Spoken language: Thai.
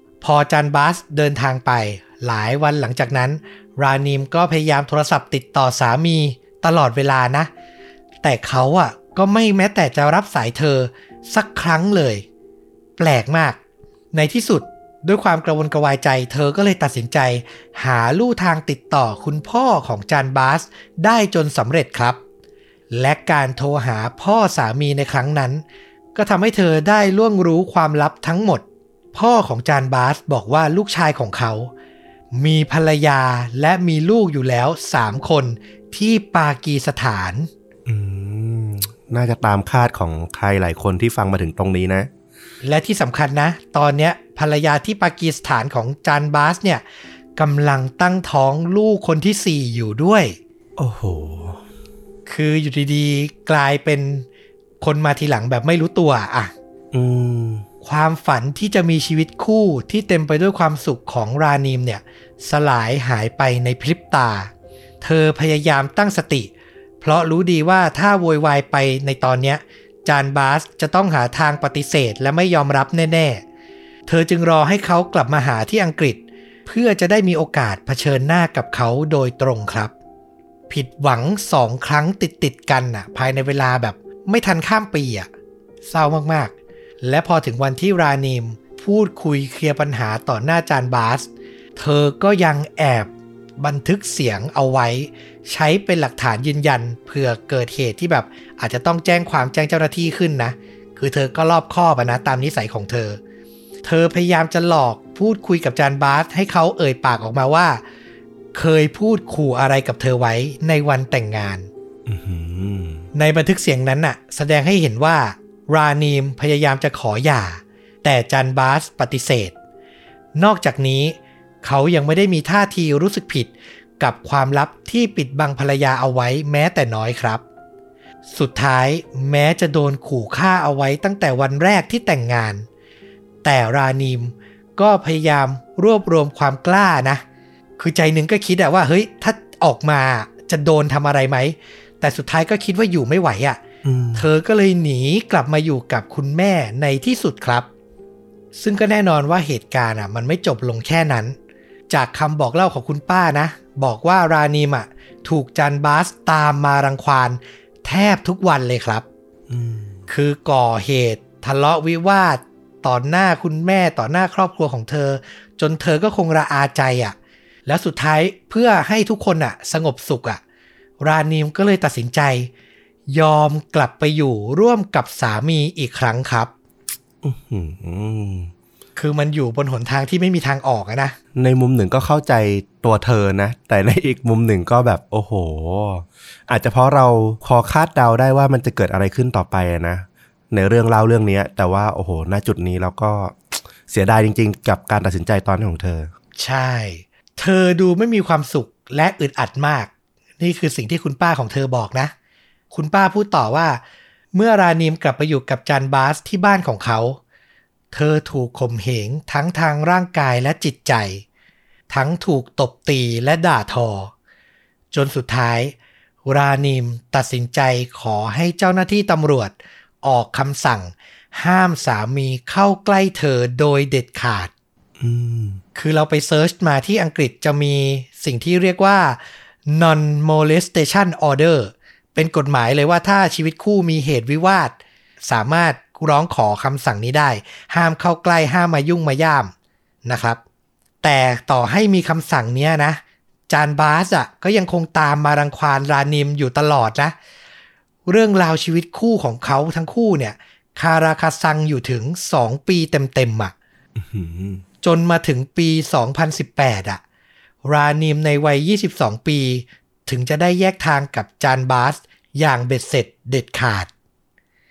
พอจานบาสเดินทางไป หลายวันหลังจากนั้น รานีมก็พยายามโทรศัพท์ติดต่อสามีตลอดเวลานะ แต่เขาอะก็ไม่แม้แต่จะรับสายเธอสักครั้งเลย แปลกมาก ในที่สุดด้วยความกระวนกระวายใจ เธอก็เลยตัดสินใจ หาลู่ทางติดต่อคุณพ่อของจานบาส ได้จนสำเร็จครับ และการโทรหาพ่อสามีในครั้งนั้น ก็ทำให้เธอได้ล่วงรู้ความลับทั้งหมด พ่อของจานบาสบอกว่าลูกชายของเขา มีภรรยาและมีลูกอยู่แล้วสามคนที่ปากีสถานอืมน่าจะตามคาดของใครหลายคนที่ฟังมาถึงตรงนี้นะ และที่สำคัญนะ ตอนเนี้ยภรรยาที่ปากีสถานของจานบาสเนี่ยกำลังตั้งท้องลูกคนที่สี่อยู่ด้วย โอ้โห คืออยู่ดีๆ กลายเป็น คนมาทีหลังแบบไม่รู้ตัวอะอืมความฝันที่จะมีชีวิตคู่ที่เต็มไปด้วยความสุขของรานีมเนี่ย สลายหายไปในพริบตา เธอพยายามตั้งสติ เพราะรู้ดีว่าถ้าโวยวายไปในตอนเนี้ย จานบาสจะต้องหาทางปฏิเสธและไม่ยอมรับแน่ๆ เธอจึงรอให้เขากลับมาหาที่อังกฤษ เพื่อจะได้มีโอกาสเผชิญหน้ากับเขาโดยตรงครับ ผิดหวังสองครั้งติดติดๆกันน่ะ ภายในเวลาแบบ ไม่ทันข้ามปีอะเศร้ามากๆ และพอถึงวันที่รานีมพูดคุยเคลียร์ปัญหาต่อหน้าจานบาส เธอก็ยังแอบบันทึกเสียงเอาไว้ ใช้เป็นหลักฐานยืนยันเผื่อเกิดเหตุที่แบบอาจจะต้องแจ้งความแจ้งเจ้าหน้าที่ขึ้นนะ คือเธอก็รอบคอบอนะตามนิสัยของเธอ เธอพยายามจะหลอกพูดคุยกับจานบาส ให้เขาเอ่ยปากออกมาว่า เคยพูดขู่อะไรกับเธอไว้ในวันแต่งงานอืม ในบันทึกเสียงนั้นน่ะ แสดงให้เห็นว่า รานีมพยายามจะขอหย่า แต่จันบาสปฏิเสธ นอกจากนี้ เขายังไม่ได้มีท่าทีรู้สึกผิดกับความลับที่ปิดบังภรรยาเอาไว้แม้แต่น้อยครับ สุดท้ายแม้จะโดนขู่ฆ่าเอาไว้ตั้งแต่วันแรกที่แต่งงาน แต่รานีมก็พยายามรวบรวมความกล้านะ คือใจหนึ่งก็คิดอะว่าเฮ้ยถ้าออกมาจะโดนทำอะไรไหม แต่สุดท้ายก็คิดว่าอยู่ไม่ไหวอะอืมเธอก็เลยหนีกลับมาอยู่กับคุณแม่ในที่สุดครับ ซึ่งก็แน่นอนว่าเหตุการณ์อะ มันไม่จบลงแค่นั้น จากคำบอกเล่าของคุณป้านะ บอกว่ารานีมอะถูกจันบาสตามมารังควานแทบทุกวันเลยครับอืมคือก่อเหตุทะเลาะวิวาทต่อหน้าคุณแม่ต่อหน้าครอบครัวของเธอ จนเธอก็คงระอาใจอะ แล้วสุดท้ายเพื่อให้ทุกคนอะ สงบสุขอะ รานีมก็เลยตัดสินใจ ยอมกลับไปอยู่ร่วมกับสามีอีกครั้งครับอืมคือมันอยู่บนหนทางที่ไม่มีทางออกอะนะ ในมุมหนึ่งก็เข้าใจตัวเธอนะ แต่ในอีกมุมหนึ่งก็แบบโอ้โห อาจจะเพราะเราพอคาดเดาได้ว่ามันจะเกิดอะไรขึ้นต่อไปอะนะ ในเรื่องเล่าเรื่องเนี้ยแต่ว่าโอ้โหณจุดนี้เราก็เสียดายจริง ๆ กับการตัดสินใจตอนนี้ของเธอ ใช่ เธอดูไม่มีความสุขและอึดอัดมาก นี่คือสิ่งที่คุณป้าของเธอบอกนะ คุณป้าพูดต่อว่า เมื่อรานีมกลับไปอยู่กับจันบาสที่บ้านของเขา เธอถูกข่มเหงทั้งทางร่างกายและจิตใจ ทั้งถูกตบตีและด่าทอ จนสุดท้าย รานีมตัดสินใจขอให้เจ้าหน้าที่ตำรวจออกคำสั่ง ห้ามสามีเข้าใกล้เธอโดยเด็ดขาดอืมคือเราไปเซิร์ชมาที่อังกฤษจะมีสิ่งที่เรียกว่า non molestation order เป็นกฎหมายเลยว่าถ้าชีวิตคู่มีเหตุวิวาท สามารถร้องขอคำสั่งนี้ได้ ห้ามเข้าใกล้ห้ามมายุ่งมาย่ามนะครับ แต่ต่อให้มีคำสั่งเนี้ยนะ จานบาสอะก็ยังคงตามมารังควานรานิมอยู่ตลอดนะ เรื่องราวชีวิตคู่ของเขาทั้งคู่เนี่ย คาราคาซังอยู่ถึง 2 ปีเต็มๆอะ่ะหืมจนมาถึงปี 2018อะ รานิมในวัย 22 ปี ถึงจะได้แยกทางกับจานบาส อย่างเบ็ดเสร็จเด็ดขาด